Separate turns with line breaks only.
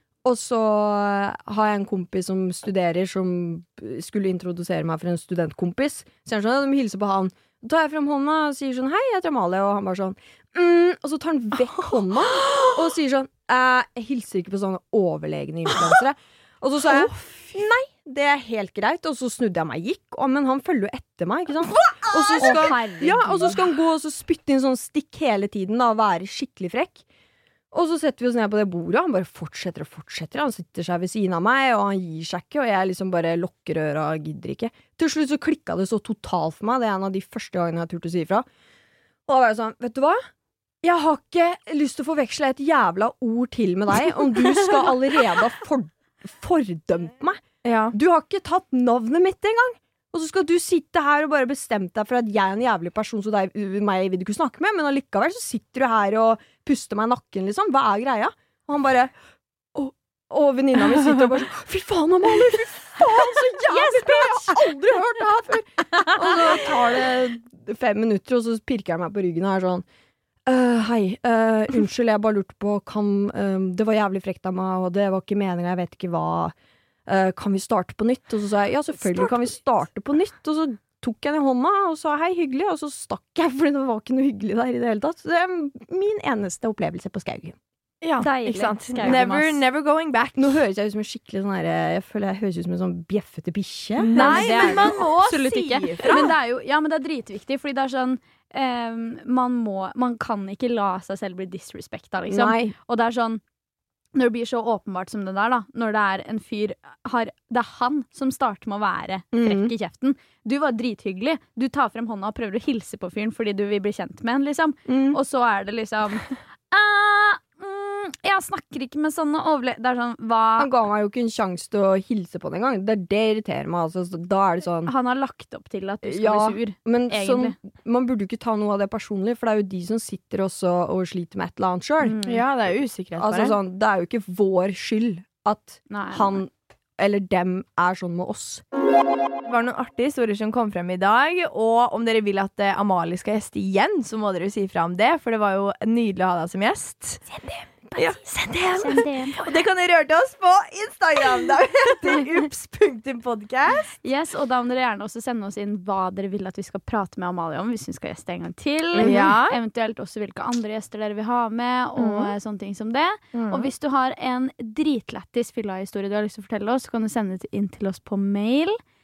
Og så eh, har jeg en kompis som studerer, som skulle introdusere meg for en studentkompis. Så jeg er sånn, ja, de hilser på han. Da tar jeg fram hånda og sier sånn Hei, jeg heter Amalie. Og han bare sånn mm, Og så tar han vekk hånda og sier sånn «Eh, Jeg hilser ikke på sånne overlegne influensere. Og så sa jeg nei, det er helt greit. Og så snudde jeg meg og gikk. Å, men han følger jo etter meg, ikke sant. Og så skal,
herregud.
ja, og så skal han gå og så spytte inn sånn stikk hele tiden da, og være skikkelig frekk. Og så setter vi oss ned på det bordet, og han bare fortsetter og fortsetter. Han sitter seg ved siden av meg, og han gir seg ikke, og jeg liksom bare lukker øra og gidder ikke. Til slutt så klikka det så totalt for meg, det er en av de første gangene jeg har turt å si ifra. Og da var jeg sånn, vet du hva? Jeg har ikke lyst til å forveksle et jævla ord til med deg om du skal allerede ha for fordømt meg.
Ja.
Du har ikke tatt navnet mitt engang! Og så skal du sitte her og bare bestemme deg for at jeg er en jævlig person, så deg, meg vil du ikke snakke med, men allikevel så sitter du her og puster meg i nakken, liksom. Hva er greia? Og han bare Og, og venninna mi sitter og bare sånn Fy faen, Amalie! Fy faen, så jævlig bra! Jeg har aldri hørt det her før! Og så tar det fem minutter, og så pirker han meg på ryggen og er sånn «Øh, hei, øh, unnskyld, jeg bare lurte på kan, øh, Det var jævlig frekt av meg, og det var ikke meninga, jeg vet ikke hva Eh, Kan vi starte på nytt? Og så sa jeg ja, selvfølgelig kan vi starte på nytt. Og så tok jeg den i hånda og sa hei, hyggelig, og så stakk jeg, fordi det var ikke noe hyggelig der i det hele tatt. Så det er min eneste opplevelse på Skaugum.
Ja,
Deilig.
ikke sant?
Skaugum,
Never,
ass.
never going back.
Nå høres jeg ut som en skikkelig sånn herre Jeg føler jeg høres ut som en sånn bjeffete bikkje.
Nei,
det er
men man må
absolutt
si
ikke.
ifra.
Men det er jo ja, men det er dritviktig, fordi det er sånn ehm, man, må, man kan ikke la seg selv bli disrespekta, liksom.
Nei.
Og det er sånn Når det blir så åpenbart som det der, da, når det er en fyr har, Det er han som starter med å være
Mhm.
frekk i kjeften. Du var drithyggelig. Du tar frem hånda og prøver å hilse på fyren fordi du vil bli kjent med han, liksom.
Mm.
Og så er det liksom «Ah, mm, Jeg snakker ikke med sånne overle... Det er sånn Hva
Han ga meg jo ikke en sjanse til å hilse på den engang. Det er det irriterer meg. Altså. Så Da er det
Ah,
sånn
Han har lagt opp til at du skal
Ja.
bli sur.
Men sånn,
Egentlig.
man burde jo ikke ta noe av det personlig, for det er jo de som sitter også og sliter med et eller annet sjøl.
Ja, Mm, det er jo usikkerhet
Altså,
bare.
sånn, det er jo ikke vår skyld at
Nei,
han eller dem er sånn med oss.
Det var noen artige historier som kom frem i dag. Og om dere vil at eh, Amalie skal gjeste igjen, så må dere jo si fra om det. For det var jo nydelig å ha deg som gjest. Send det ja, send det hjem.
Send det hjem.
Og det kan dere gjøre til oss på Instagram. Da heter ups.podcast.
Yes, og da må dere gjerne også sende oss inn hva dere vil at vi skal prate med Amalie om. Hvis hun skal gjeste en gang til.
Mhm. Ja.
Eventuelt også hvilke andre gjester dere vil ha med. Og
Mhm.
eh, sånne ting som det
Mm.
Og hvis du har en dritlættis fylla-historie du har lyst til å fortelle oss, så kan du sende det inn til oss på mail,